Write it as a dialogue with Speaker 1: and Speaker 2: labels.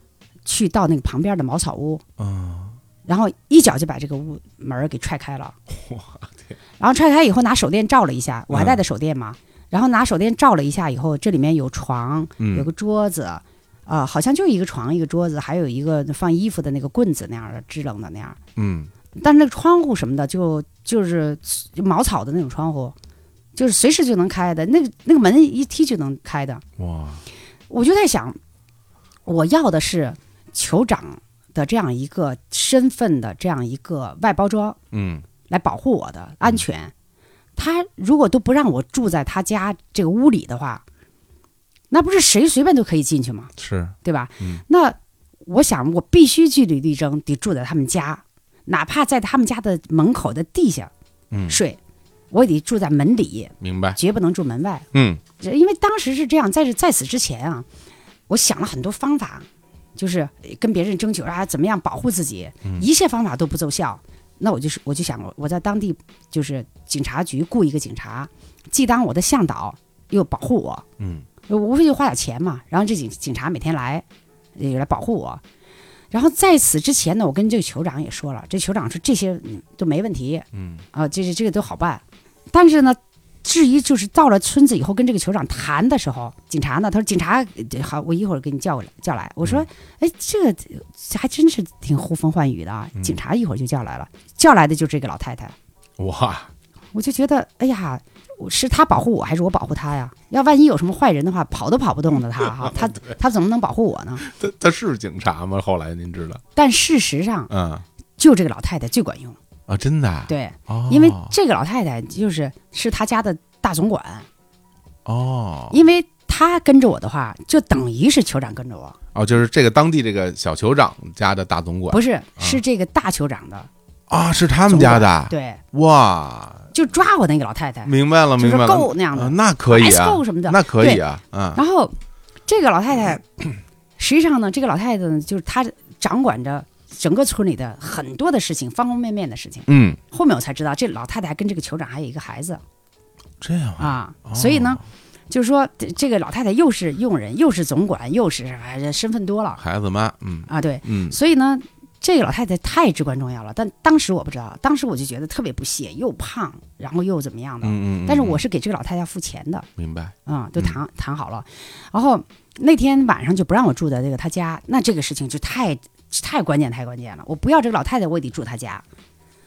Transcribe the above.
Speaker 1: 去到那个旁边的茅草屋，
Speaker 2: 嗯，
Speaker 1: 然后一脚就把这个屋门儿给踹开了。
Speaker 2: 我天，嗯
Speaker 1: 然后踹开以后拿手电照了一下，我还带的手电嘛，然后拿手电照了一下以后，这里面有床，有
Speaker 2: 嗯
Speaker 1: 个桌子，啊、好像就一个床一个桌子，还有一个放衣服的那个棍子那样的支棱的那样，
Speaker 2: 嗯，
Speaker 1: 但是那个窗户什么的就就是茅草的那种窗户，就是随时就能开的，那个那个门一踢就能开的，
Speaker 2: 哇，
Speaker 1: 我就在想，我要的是酋长的这样一个身份的这样一个外包装。
Speaker 2: 嗯
Speaker 1: 来保护我的安全。他如果都不让我住在他家这个屋里的话，那不是谁随便都可以进去吗？
Speaker 2: 是，
Speaker 1: 对吧？
Speaker 2: 嗯
Speaker 1: 那我想，我必须据理力争，得住在他们家，哪怕在他们家的门口的地下
Speaker 2: 嗯，
Speaker 1: 睡，我也得住在门里，
Speaker 2: 明白，
Speaker 1: 绝不能住门外。
Speaker 2: 嗯
Speaker 1: 这因为当时是这样，在这在此之前啊，我想了很多方法，就是呃跟别人征求啊，怎么样保护自己，
Speaker 2: 嗯
Speaker 1: 一切方法都不奏效。那我就是我就想，我在当地就是警察局雇一个警察，既当我的向导又保护我，
Speaker 2: 嗯
Speaker 1: 呃无非就花点钱嘛。然后这警警察每天来，也来保护我。然后在此之前呢，我跟这个酋长也说了，这酋长说这些嗯都没问题，
Speaker 2: 嗯
Speaker 1: 啊，这是这个都好办。但是呢，至于就是到了村子以后跟这个酋长谈的时候，警察呢，他说警察呃好，我一会儿给你叫过来叫来。我说，哎，这个这还真是挺呼风唤雨的啊！警察一会儿就叫来了，叫来的就是这个老太太。
Speaker 2: 哇，
Speaker 1: 我就觉得，哎呀，我是他保护我还是我保护他呀？要万一有什么坏人的话，跑都跑不动的他哈，他他怎么能保护我呢？
Speaker 2: 他他是警察吗？后来您知道，
Speaker 1: 但事实上，
Speaker 2: 嗯
Speaker 1: 就这个老太太最管用。
Speaker 2: 啊，真的啊，
Speaker 1: 对，
Speaker 2: 哦，
Speaker 1: 因为这个老太太就是是他家的大总管。
Speaker 2: 哦
Speaker 1: 因为他跟着我的话，就等于是酋长跟着我，
Speaker 2: 哦，就是这个当地这个小酋长家的大总管
Speaker 1: 不是是这个大酋长的，
Speaker 2: 啊，是他们家的，
Speaker 1: 对，
Speaker 2: 哇，
Speaker 1: 就抓我那个老太太，
Speaker 2: 明白了，
Speaker 1: 就
Speaker 2: 明
Speaker 1: 是
Speaker 2: 白了，
Speaker 1: 够那样
Speaker 2: 啊
Speaker 1: 的，
Speaker 2: 那可以
Speaker 1: S
Speaker 2: 啊，
Speaker 1: 够什么的。
Speaker 2: 那可以啊，嗯
Speaker 1: 然后这个老太太，实际上呢，这个老太太呢，就是她掌管着整个村里的很多的事情，方方面面的事情。
Speaker 2: 嗯，
Speaker 1: 后面我才知道，这老太太还跟这个酋长还有一个孩子
Speaker 2: 这样啊，
Speaker 1: 啊，所以呢。就是说，这这个老太太又是佣人，又是总管，又是哎，身份多了
Speaker 2: 孩子妈，嗯
Speaker 1: 啊。对，
Speaker 2: 嗯
Speaker 1: 所以呢，这个老太太太至关重要了。但当时我不知道，当时我就觉得特别不屑，又胖，然后又怎么样的。
Speaker 2: 嗯嗯，
Speaker 1: 但是
Speaker 2: 嗯
Speaker 1: 我是给这个老太太付钱的，
Speaker 2: 明白，
Speaker 1: 啊、都谈谈好了。然后那天晚上就不让我住在这个她家，那这个事情就太太关键太关键了，我不要这个老太太，我也得住她家。